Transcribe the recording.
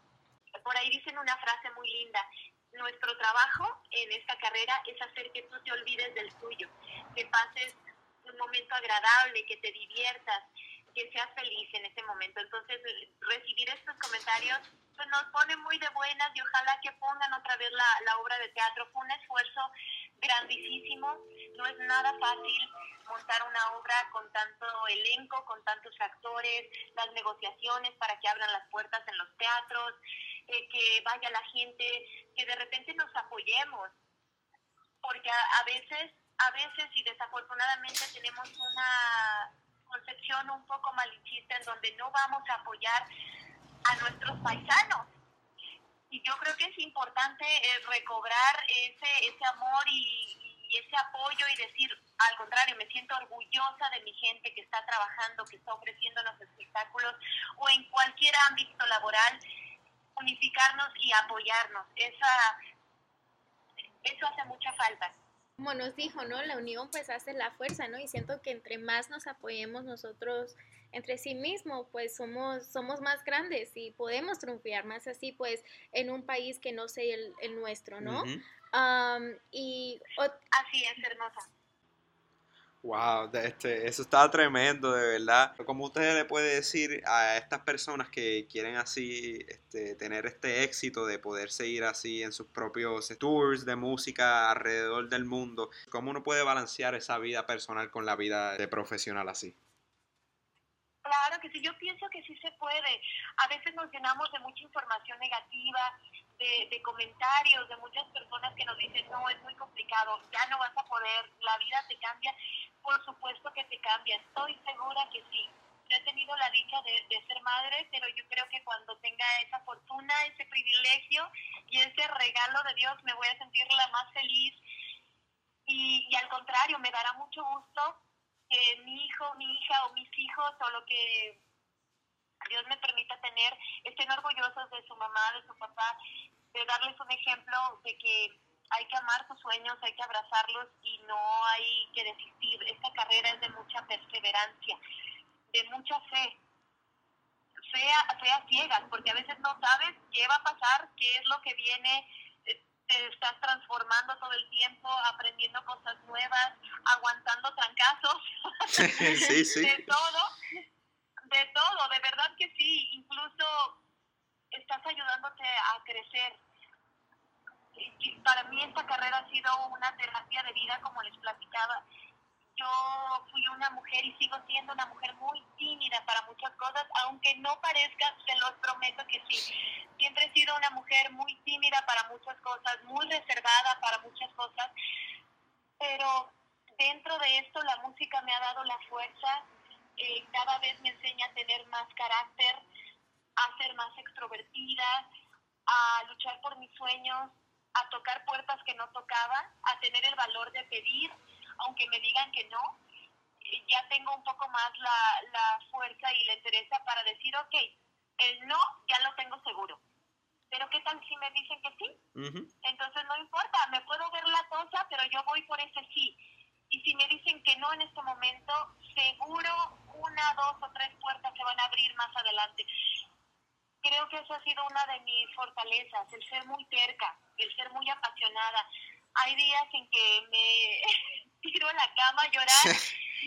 Por ahí dicen una frase muy linda, nuestro trabajo en esta carrera es hacer que tú te olvides del tuyo, que pases un momento agradable, que te diviertas, que seas feliz en ese momento. Entonces, recibir estos comentarios pues, nos pone muy de buenas y ojalá que pongan otra vez la, la obra de teatro. Fue un esfuerzo grandísimo, no es nada fácil montar una obra con tanto elenco, con tantos actores, las negociaciones para que abran las puertas en los teatros, eh, que vaya la gente, que de repente nos apoyemos, porque a, veces, a veces y desafortunadamente tenemos una concepción un poco malinchista en donde no vamos a apoyar a nuestros paisanos. Y yo creo que es importante eh, recobrar ese, ese amor y, ese apoyo y decir, al contrario, me siento orgullosa de mi gente que está trabajando, que está ofreciendo los espectáculos o en cualquier ámbito laboral unificarnos y apoyarnos. Esa, eso hace mucha falta. Como nos dijo, ¿no? La unión pues hace la fuerza, ¿no? Y siento que entre más nos apoyemos nosotros entre sí mismos, pues somos, somos más grandes y podemos triunfar más así, pues, en un país que no sea el, nuestro, ¿no? y... Así es, hermosa. Wow, este, eso está tremendo, de verdad. ¿Cómo usted le puede decir a estas personas que quieren así este, tener este éxito de poder seguir así en sus propios tours de música alrededor del mundo? ¿Cómo uno puede balancear esa vida personal con la vida de profesional así? Claro que sí, yo pienso que sí se puede. A veces nos llenamos de mucha información negativa, de, comentarios de muchas personas que nos dicen, no, es muy complicado, ya no vas a poder, la vida te cambia. Por supuesto que te cambia, estoy segura que sí. Yo he tenido la dicha de, de ser madre, pero yo creo que cuando tenga esa fortuna, ese privilegio y ese regalo de Dios, me voy a sentir la más feliz. Y, y al contrario, me dará mucho gusto que mi hijo, mi hija o mis hijos o lo que Dios me permita tener, estén orgullosos de su mamá, de su papá, de darles un ejemplo de que hay que amar sus sueños, hay que abrazarlos y no hay que desistir. Esta carrera es de mucha perseverancia, de mucha fe. Fe a, fe a ciegas, porque a veces no sabes qué va a pasar, qué es lo que viene, te estás transformando todo el tiempo, aprendiendo cosas nuevas, aguantando trancazos, sí, sí. de todo de todo, de verdad que sí, incluso estás ayudándote a crecer. Y para mí esta carrera ha sido una terapia de vida, como les platicaba. Yo fui una mujer y sigo siendo una mujer muy tímida para muchas cosas, aunque no parezca, se los prometo que sí. Siempre he sido una mujer muy tímida para muchas cosas, muy reservada para muchas cosas, pero dentro de esto la música me ha dado la fuerza eh, cada vez me enseña a tener más carácter, a ser más extrovertida, a luchar por mis sueños, a tocar puertas que no tocaba, a tener el valor de pedir, aunque me digan que no. Eh, ya tengo un poco más la, la fuerza y la interesa para decir, ok, el no ya lo tengo seguro. Pero ¿qué tal si me dicen que sí? Entonces no importa, me puedo ver la cosa, pero yo voy por ese sí. Y si me dicen que no en este momento, seguro una, dos o tres puertas se van a abrir más adelante. Creo que eso ha sido una de mis fortalezas, el ser muy terca, el ser muy apasionada. Hay días en que me tiro en la cama a llorar,